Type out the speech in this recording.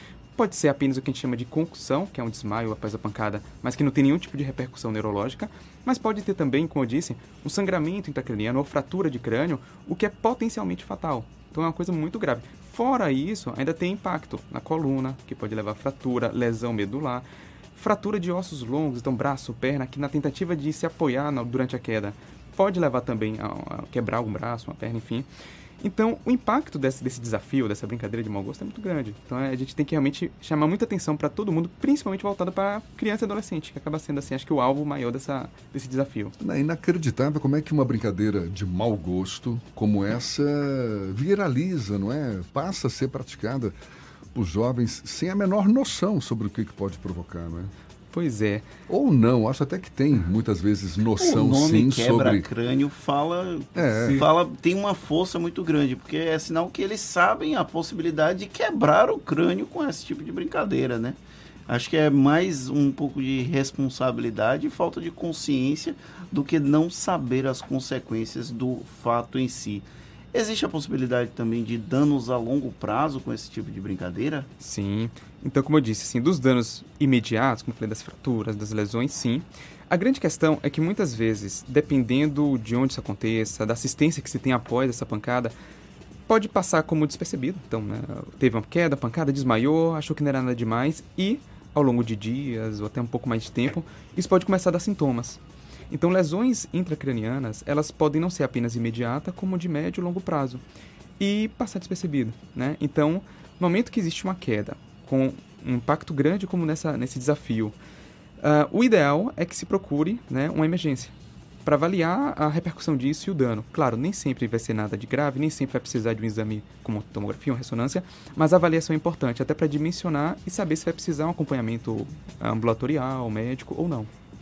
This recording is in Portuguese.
Pode ser apenas o que a gente chama de concussão, que é um desmaio após a pancada, mas que não tem nenhum tipo de repercussão neurológica. Mas pode ter também, como eu disse, um sangramento intracraniano ou fratura de crânio, o que é potencialmente fatal. Então, é uma coisa muito grave. Fora isso, ainda tem impacto na coluna, que pode levar a fratura, lesão medular fratura de ossos longos, então braço, perna, que na tentativa de se apoiar durante a queda pode levar também a, quebrar algum braço, uma perna, enfim. Então, o impacto desse, desse desafio, dessa brincadeira de mau gosto é muito grande. Então, a gente tem que realmente chamar muita atenção para todo mundo, principalmente voltado para criança e adolescente, que acaba sendo, assim, acho que o alvo maior dessa, desse desafio. É inacreditável como é que uma brincadeira de mau gosto como essa viraliza, não é? Passa a ser praticada os jovens sem a menor noção sobre o que, que pode provocar, não é? Pois é. Ou não, acho até que tem muitas vezes noção o nome sim quebra sobre crânio fala, É. fala tem uma força muito grande, porque é sinal que eles sabem a possibilidade de quebrar o crânio com esse tipo de brincadeira, né? Acho que é mais um pouco de responsabilidade e falta de consciência do que não saber as consequências do fato em si. Existe a possibilidade também de danos a longo prazo com esse tipo de brincadeira? Sim. Então, como eu disse, assim, dos danos imediatos, como falei, das fraturas, das lesões, sim. A grande questão é que muitas vezes, dependendo de onde isso aconteça, da assistência que se tem após essa pancada, pode passar como despercebido. Então, né, teve uma queda, pancada, desmaiou, achou que não era nada demais e, ao longo de dias ou até um pouco mais de tempo, isso pode começar a dar sintomas. Então, lesões intracranianas, elas podem não ser apenas imediata, como de médio e longo prazo, e passar despercebido, né? Então, no momento que existe uma queda, com um impacto grande como nessa, nesse desafio, uh, o ideal é que se procure né, uma emergência, para avaliar a repercussão disso e o dano. Claro, nem sempre vai ser nada de grave, nem sempre vai precisar de um exame como tomografia ou ressonância, mas a avaliação é importante, até para dimensionar e saber se vai precisar um acompanhamento ambulatorial, médico ou não.